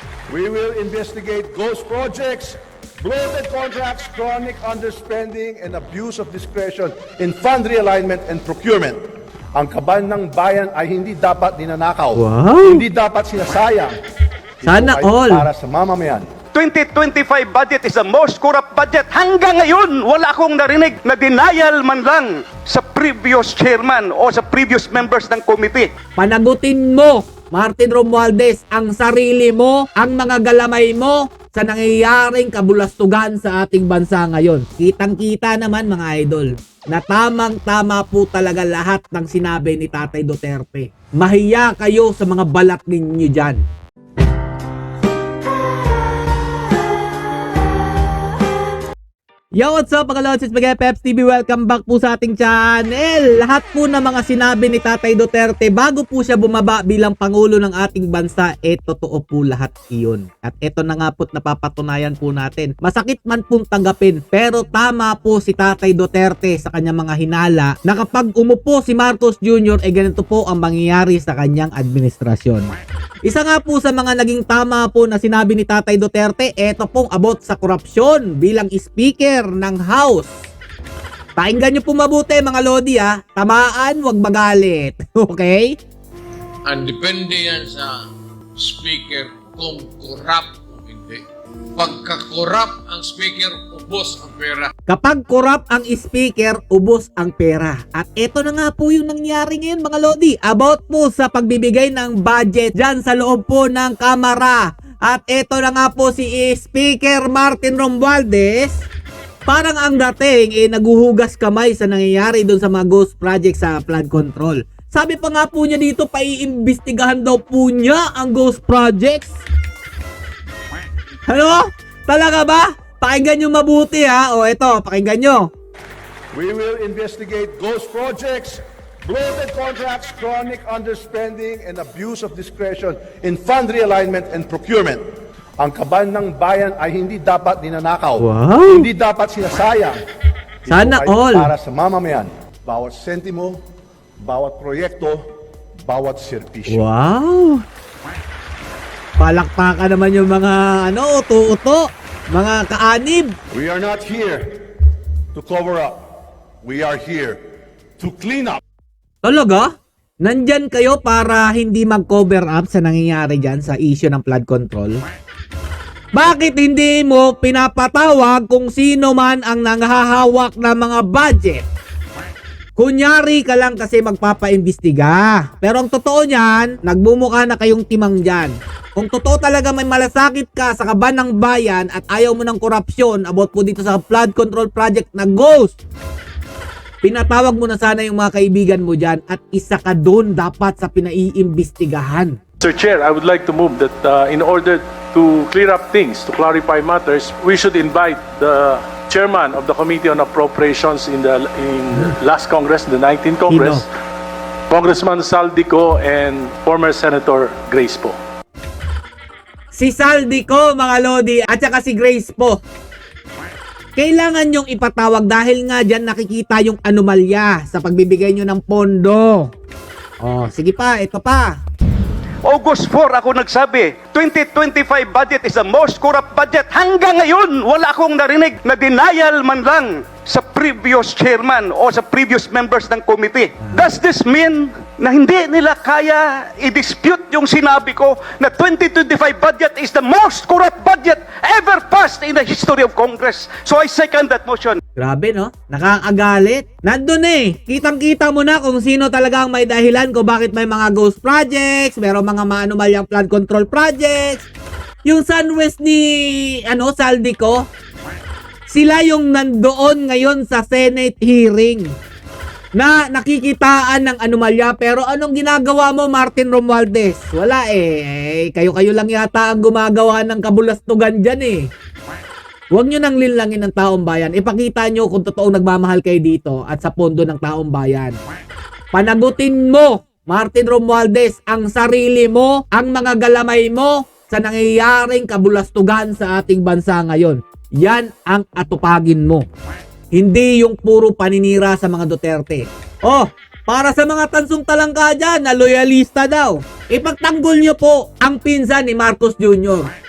We will investigate ghost projects, bloated contracts, chronic underspending, and abuse of discretion in fund realignment and procurement. Ang kaban ng bayan ay hindi dapat ninanakaw. Wow. Hindi dapat sinasayang. Sana all. Para sa mamamayan. 2025 budget is the most corrupt budget. Hanggang ngayon, wala akong narinig na denial man lang sa previous chairman o sa previous members ng committee. Panagutin mo, Martin Romualdez, ang sarili mo, ang mga galamay mo sa nangyayaring kabulastugan sa ating bansa ngayon. Kitang-kita naman mga idol na tamang-tama po talaga lahat ng sinabi ni Tatay Duterte. Mahiya kayo sa mga balat ninyo dyan. Yo, what's up mga? It's Miguel Peps TV. Welcome back po sa ating channel. Lahat po ng mga sinabi ni Tatay Duterte bago po siya bumaba bilang Pangulo ng ating bansa, eh totoo po lahat iyon. At eto na nga po't napapatunayan po natin. Masakit man pong tanggapin, pero tama po si Tatay Duterte sa kanyang mga hinala na kapag umupo si Marcos Jr., eh ganito po ang mangyayari sa kanyang administrasyon. Isa nga po sa mga naging tama po na sinabi ni Tatay Duterte, eto pong about sa korupsyon bilang speaker ng House. Pakinggan nyo po mabuti mga Lodi ha. Tamaan, wag magalit. Okay? Ang depende yan sa speaker kung kurap Pagkakurap ang speaker, ubos ang pera. Kapag korap ang speaker, ubos ang pera. At ito na nga po yung nangyari ngayon mga Lodi. About po sa pagbibigay ng budget dyan sa loob po ng kamara. At ito na nga po si Speaker Martin Romualdez. Parang ang dating eh naguhugas kamay sa nangyayari doon sa mga ghost project sa flood control. Sabi pa nga po niya dito, paiimbestigahan daw po niya ang ghost projects. Ano? Talaga ba? Pakinggan nyo mabuti ha. O eto, pakinggan nyo. We will investigate ghost projects, bloated contracts, chronic underspending, and abuse of discretion in fund realignment and procurement. Ang kaban ng bayan ay hindi dapat ninanakaw. Wow. Hindi dapat sinasayang. Ito Sana ay all. Para sa mamamayan. Bawat sentimo, bawat proyekto, bawat serbisyo. Wow! Palakpakan naman yung mga ano, uto-uto, mga kaanib. We are not here to cover up. We are here to clean up. Talaga? Nandyan kayo para hindi mag-cover up sa nangyayari dyan sa issue ng flood control? Bakit hindi mo pinapatawag kung sino man ang nanghahawak ng mga budget? Kunyari ka lang kasi magpapaimbestiga. Pero ang totoo niyan, nagmumukha na kayong timang dyan. Kung totoo talaga may malasakit ka sa kaban ng bayan at ayaw mo ng korupsyon about po dito sa flood control project na ghost, pinatawag mo na sana yung mga kaibigan mo dyan at isa ka doon dapat sa pinaiimbestigahan. Mr. Chair, I would like to move that uh, in order to clear up things, to clarify matters, we should invite the chairman of the Committee on Appropriations in the in last Congress, the 19th Congress, Congressman Saldico and former Senator Grace po. Si Saldi ko, mga Lodi, at saka si Grace po. Kailangan nyong ipatawag dahil nga dyan nakikita yung anomalya sa pagbibigay nyo ng pondo. Oh, sige pa, ito pa. August 4 ako nagsabi, 2025 budget is the most corrupt budget. Hanggang ngayon, wala akong narinig na denial man lang sa previous chairman o sa previous members ng committee. Does this mean na hindi nila kaya i-dispute yung sinabi ko na 2025 budget is the most corrupt budget ever passed in the history of Congress? So I second that motion. Grabe, no? Nakakagalit. Nandun eh. Kitang-kita mo na kung sino talaga ang may dahilan kung bakit may mga ghost projects, meron mga maanomalyang flood control projects. Yung Sunwest ni, ano, Saldico, sila yung nandoon ngayon sa Senate hearing na nakikitaan ng anomalya pero anong ginagawa mo Martin Romualdez? Wala eh. Kayo-kayo lang yata ang gumagawa ng kabulastugan dyan eh. Huwag nyo nang linlangin ng taong bayan. Ipakita nyo kung totoong nagmamahal kayo dito at sa pondo ng taong bayan. Panagutin mo, Martin Romualdez, ang sarili mo, ang mga galamay mo sa nangyayaring kabulastugan sa ating bansa ngayon. Yan ang atupagin mo. Hindi yung puro paninira sa mga Duterte. Oh, Para sa mga tansong talangka dyan na loyalista daw, ipagtanggol nyo po ang pinsan ni Marcos Jr.